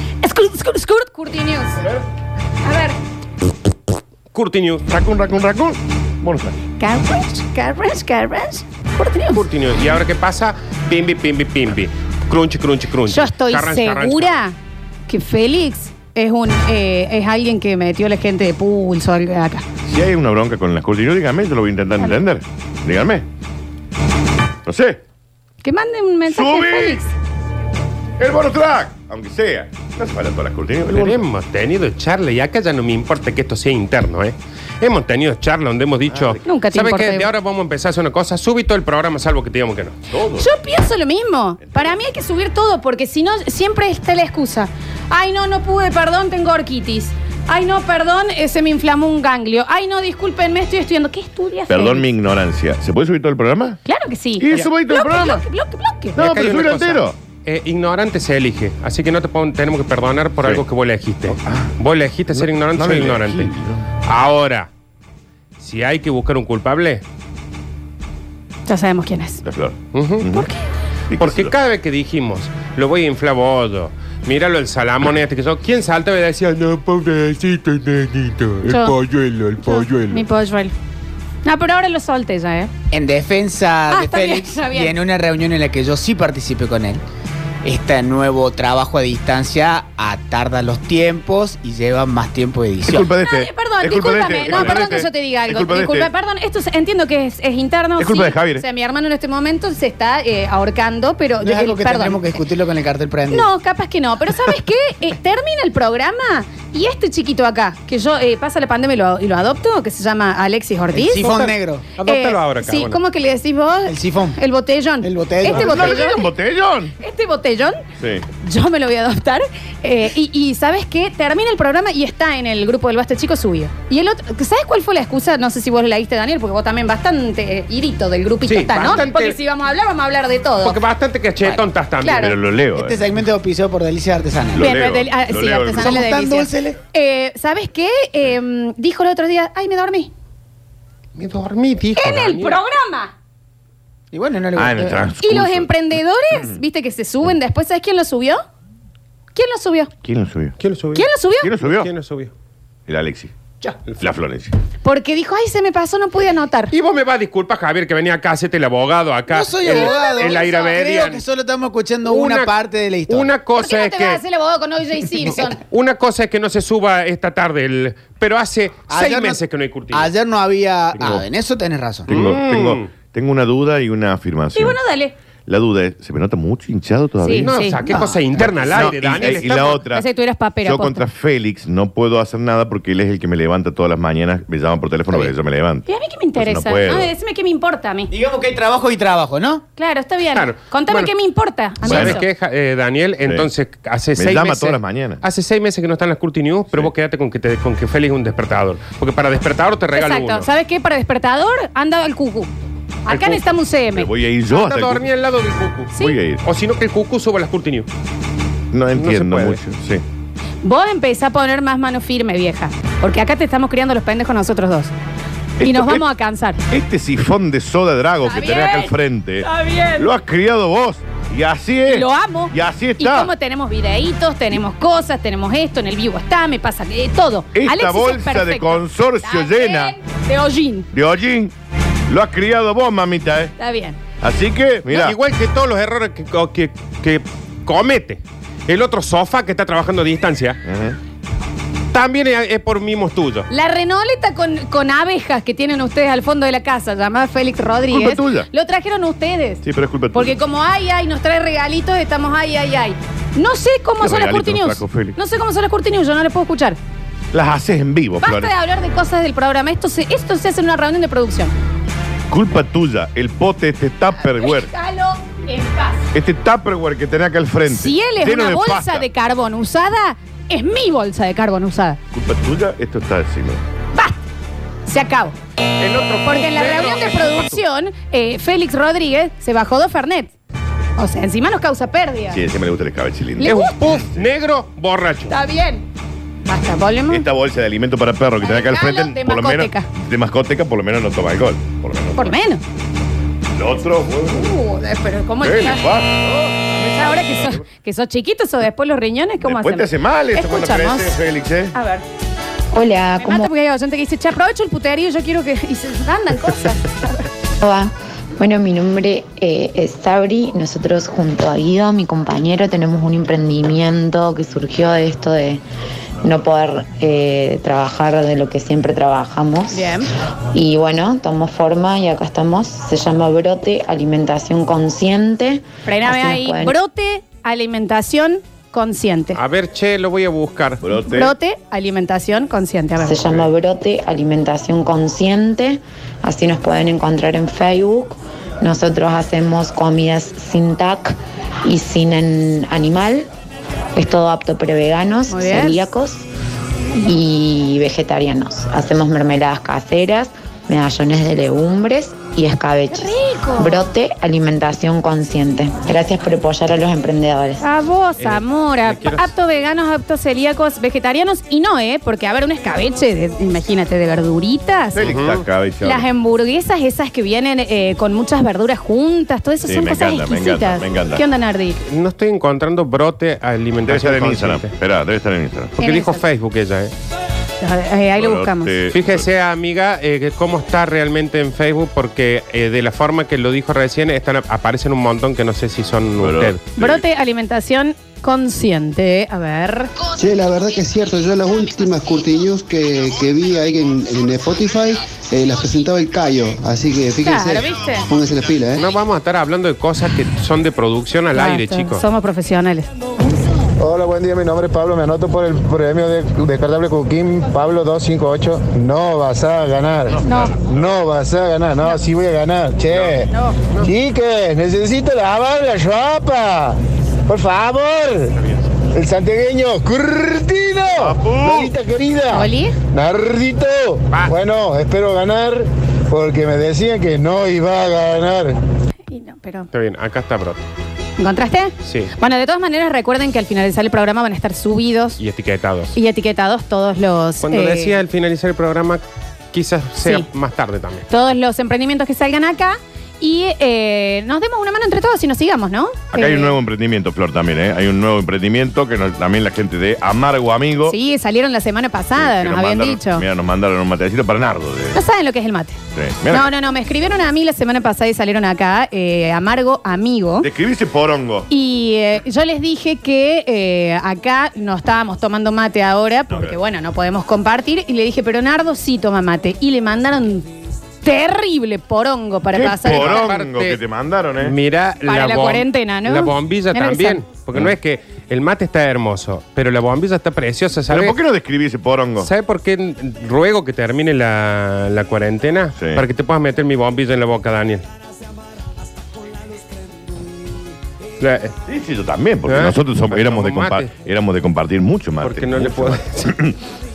Escuri, escuri, escuri, Curti News. A ver. Curti News. Racun, racun, racun. Bonus track. Carvens, Carvens, Carvens, Curti News. Curti News. ¿Y ahora qué pasa? Pimbi, pimbi, pimbi. Crunch, crunch, crunch. Yo estoy Carranch, carranch, segura que Félix es un eh, es alguien que metió la gente de pulso al- acá. Si hay una bronca con las curtis, yo dígame, yo lo voy a intentar entender. Díganme. No sé. Que mande un mensaje ¡Subí! a Félix. El bonus track, aunque sea. No se para todas las curtis. el bonus- Hemos tenido charla y acá ya no me importa que esto sea interno, ¿eh? Hemos tenido charla donde hemos dicho, Ah, Nunca te ¿sabes importa qué? igual. De ahora vamos a empezar a hacer una cosa, subí todo el programa salvo que te digamos que no. Yo pienso lo mismo. Para mí hay que subir todo porque si no siempre está la excusa. Ay no, no pude, perdón, tengo orquitis. Ay no, perdón, eh, se me inflamó un ganglio. Ay no, discúlpenme, estoy estudiando. ¿Qué estudias? Perdón Félix? mi ignorancia. ¿Se puede subir todo el programa? Claro que sí. Y eso voy todo el Bloque, programa. bloque, bloque, bloque. No, Y acá pero hay una subilo cosa. entero. Eh, ignorante se elige, así que no te pon- tenemos que perdonar por Sí. Ah. algo que vos elegiste. Vos elegiste ser ignorante, no soy lo ignorante. elegí, Ahora, si hay que buscar un culpable, Ya sabemos quién es. La flor. ujú, ¿Por qué? porque cada vez que dijimos, lo voy a inflar bollo, míralo el salamón este que yo, ¿quién salta y decía, no, pobrecito, nenito, el Yo. polluelo, el polluelo? Mi polluelo. No, pero ahora lo solté ya, ¿eh? En Ah, defensa de está bien, Félix está bien. y en una reunión en la que yo sí participé con él. Este nuevo trabajo a distancia atarda los tiempos y lleva más tiempo de Es edición. culpa de este. Eh, perdón, Es culpa de discúlpame. este. no, Es culpa perdón de que este. yo te diga algo. Es culpa de Disculpa, este. perdón. Esto es- entiendo que es, es interno. Es culpa sí. de Javier. O sea, mi hermano en este momento se está eh, ahorcando, pero. No eh, es algo que perdón. tendremos que discutirlo con el cartel prendido. No, capaz que no. Pero ¿sabes qué? Eh, termina el programa y este chiquito acá, que yo eh, pasa la pandemia y lo, y lo adopto, que se llama Alexis El Ortiz. sifón Total. negro. Adóptalo ahora, Eh, Sí, cabrón. ¿cómo que le decís vos? El sifón. El botellón. El botellón. Este ¿No le botellón. digan botellón? Este botellón, Sí. yo me lo voy a adoptar. Eh, y, y sabes qué, termina el programa y está en el grupo del Basta Chico subido. Y el otro, ¿sabes cuál fue la excusa? No sé si vos la diste, Daniel, porque vos también bastante eh, irito del grupito Sí, está, ¿no? bastante. Porque si vamos a hablar, vamos a hablar de todo. Porque bastante que chetón estás también. claro. Pero lo leo. Este eh. segmento es auspiciado por Delicias Artesanas. Lo Bien, leo, del- ah, lo sí, leo. artesanales Somos de tan delicias. dulces, Le. Em, Eh, ¿Sabes qué? Eh, dijo el otro día, ay, me dormí. Me dormí, dijo. En el Daniel. programa. Y bueno, no le Ah, en el gustó. transcurso. ¿Y los Mm. emprendedores? ¿Viste que se suben después? ¿Sabes quién lo subió? ¿Quién lo subió? ¿Quién lo subió? ¿Quién lo subió? ¿Quién lo subió? ¿Quién lo subió? ¿Quién lo subió? El Alexi. Ya. La Florencia. Porque dijo, ay, se me pasó, no pude anotar. Y vos me vas a disculpar, Javier, que venía acá, hacete el abogado acá. No soy el, abogado. El aire Creo que solo estamos escuchando una, parte de la historia. Una ¿Por qué cosa no es te vas a que. hacer el abogado con OJ Simpson? Una cosa es que no se suba esta tarde, el, pero hace seis no- meses que no hay curtido. Ayer no había. Tengo- Ah, en eso tenés razón. Tengo, Mm. tengo, tengo una duda y una afirmación. Y bueno, dale. La duda es, ¿se me nota mucho hinchado todavía? Sí. no, Sí. o sea, qué cosa interna al No, aire, Daniel. y, y la estamos- otra. Parece que tú eras papera, yo posta. contra Félix no puedo hacer nada porque él es el que me levanta todas las mañanas. Me llaman por teléfono, Está pero bien. yo me levanto. ¿Y a mí qué me interesa? Entonces no Ah, puedo. decime qué me importa a mí. Digamos que hay trabajo y trabajo, ¿no? Claro, está bien. Claro. Contame Bueno. qué me importa. A mí ¿Sabes eso. qué, Ja- eh, Daniel? Entonces, hace Me seis llama meses. todas las mañanas. Hace seis meses que no están las Curti News, pero vos quédate con que, te, con que Félix es un despertador. Porque para despertador te regalo Exacto. uno. ¿Sabes qué? Para despertador, anda el cucu. Acá cucu. necesitamos un Pero CM. voy a ir yo hasta Anda el a dormir cu- al lado del cucu. Sí. Voy a ir. O si no, que el cucu suba las Curti News. No entiendo puede. mucho. Sí. Vos empezá a poner más mano firme, vieja. Porque acá te estamos criando los pendejos nosotros dos. Y Esto- nos vamos eh, a cansar. Este sifón de soda drago Está que tenés acá bien, al frente. está bien. Lo has criado vos. Y así es. Lo amo. Y así Y está. como tenemos videitos, tenemos cosas, tenemos esto, en el vivo está, me pasa eh, todo. Esta Alexis es bolsa de perfecto. consorcio Está bien, llena. De hollín. De hollín. Lo has criado vos, mamita, ¿eh? Está bien. Así que, mira. No, igual que todos los errores que, co- que- que comete el otro sofá que está trabajando a distancia, también es, es por mimos tuyos. La renoleta con, con abejas que tienen ustedes al fondo de la casa, llamada Félix Culpa Rodríguez. tuya. Lo trajeron ustedes. Sí, pero es culpa tuya. Porque como ay, ay, nos trae regalitos, estamos ay, ay, ay. No sé cómo ¿Qué son las regalito Curti nos News. trajo Félix? No sé cómo son las Curti News, yo no les puedo escuchar. Las haces en vivo, Basta Flores. de hablar de cosas del programa. Esto se, esto se hace en una reunión de producción. Culpa tuya. El pote, este Tupperware. Déjalo en paz. Este Tupperware que tenés acá al frente. Si él es lleno una de bolsa pasta. de carbón usada, es mi bolsa de carbón usada. Culpa tuya, esto está encima. Se acabó. El otro Porque en la puntero reunión de es culpa producción, eh, Félix Rodríguez se bajó dos Fernet. O sea, encima nos causa pérdida. Sí, encima le gusta el cabecilín. Le- Es un puff negro borracho. Está bien. Basta, volvemos. Esta bolsa de alimento para perro que tenés acá al Regalo frente, de por lo menos, mascoteca. de mascoteca, por lo menos no toma alcohol. Por lo menos. Por menos. El otro, bueno, Uh, pero ¿cómo ¿qué le estás? pasa? ¿Es ahora que sos, que sos chiquitos o después los riñones? ¿Cómo Después te hace hacemos? mal esto cuando Escuchamos. creces, Félix, ¿eh? A ver. Hola, Me mata ¿cómo porque hay gente que dice, che, aprovecho el puterío, yo quiero que... Y se andan cosas. va? Bueno, mi nombre eh, es Sabri. Nosotros junto a Guido, mi compañero, tenemos un emprendimiento que surgió de esto de no poder eh, trabajar de lo que siempre trabajamos. Bien. Y bueno, tomó forma y acá estamos. Se llama Brote Alimentación Consciente. Frename Así nos ahí. pueden- Brote, alimentación Ah, consciente. A ver, che, lo voy a buscar. Brote. Brote, alimentación consciente. A ver. Se llama Brote Alimentación Consciente. Así nos pueden encontrar en Facebook. Nosotros hacemos comidas sin TAC y sin en- animal. Es todo apto para veganos, Muy bien. celíacos y vegetarianos. Hacemos mermeladas caseras, medallones de legumbres y escabeches. Brote Alimentación Consciente. Gracias por apoyar a los emprendedores. A vos, Eh, Zamora. me quiero- Aptos veganos, aptos celíacos, vegetarianos y no, ¿eh? Porque, a ver, un escabeche, de- imagínate, de verduritas. Félix está cabeza. Las hamburguesas esas que vienen eh, con muchas verduras juntas, todo eso Sí, son me cosas encanta, me exquisitas. encanta, me encanta. ¿Qué onda, Nardi? No estoy encontrando brote Debe estar alimentación. en Instagram. consciente. Espera, debe estar en Instagram. Porque En dijo Instagram. Facebook ella, ¿eh? Eh, ahí lo buscamos. Brote. Fíjese, amiga, eh, que cómo está realmente en Facebook, porque eh, de la forma que lo dijo recién, están, aparecen un montón que no sé si son Pero- usted. Brote, alimentación consciente. A ver. Sí, la verdad que es cierto. Yo las últimas Curti News que, que vi ahí en, en Spotify eh, las presentaba el Cayo. Así que fíjense. Claro, ¿viste? Pónganse las pilas, ¿eh? No vamos a estar hablando de cosas que son de producción al aire, Basta, chicos. Somos profesionales. em- Hola, buen día. Mi nombre es Pablo. Me anoto por el premio de, de Cartable Coquín. Pablo 258. No vas a ganar. No. No vas a ganar. No, sí voy a ganar. Che. No, Chiques, necesito lavar la ropa. Por favor. El santiagueño. Curtino. Nardita querida. ¿Oli? Nardito. Va. Bueno, espero ganar porque me decían que no iba a ganar. Y no, pero. Está bien, acá está brote. ¿Encontraste? Sí. Bueno, de todas maneras, recuerden que al finalizar el programa van a estar subidos Y etiquetados. y etiquetados todos los. Cuando eh, decía al finalizar el programa, Quizás sea Sí. más tarde también. Todos los emprendimientos que salgan acá y eh, nos demos una mano entre todos y nos sigamos, ¿no? Acá hay Eh, un nuevo emprendimiento, Flor, también, ¿eh? Hay un nuevo emprendimiento que nos- también la gente de Amargo Amigo. Sí, salieron la semana pasada, que nos habían mandaron- dicho. Mira, nos mandaron un matecito para Nardo. de- No saben lo que es el mate. Sí, mira. No, no, no, me escribieron a mí la semana pasada y salieron acá, eh, Amargo Amigo. Describiste porongo. Y eh, yo les dije que eh, acá no estábamos tomando mate ahora Ok. porque, bueno, no podemos compartir. Y le dije, pero Nardo sí toma mate. Y le mandaron terrible porongo para Qué pasar. el- porongo Aparte- que te mandaron, ¿eh? Mira Para la cuarentena, ¿no? La bombilla Mira que también. sal- Porque no es que el mate está hermoso, pero la bombilla está preciosa. ¿Pero ¿Sabes por qué no describí ese porongo? ¿Sabe por qué n- ruego que termine la, la cuarentena? Sí. Para que te puedas meter mi bombilla en la boca, Daniel. La- eh, Sí, sí, yo también, porque ¿Eh? nosotros somos- Pero éramos, de tomamos compa- mate. éramos de compartir mucho mate. porque no le mucho puedo mate. decir.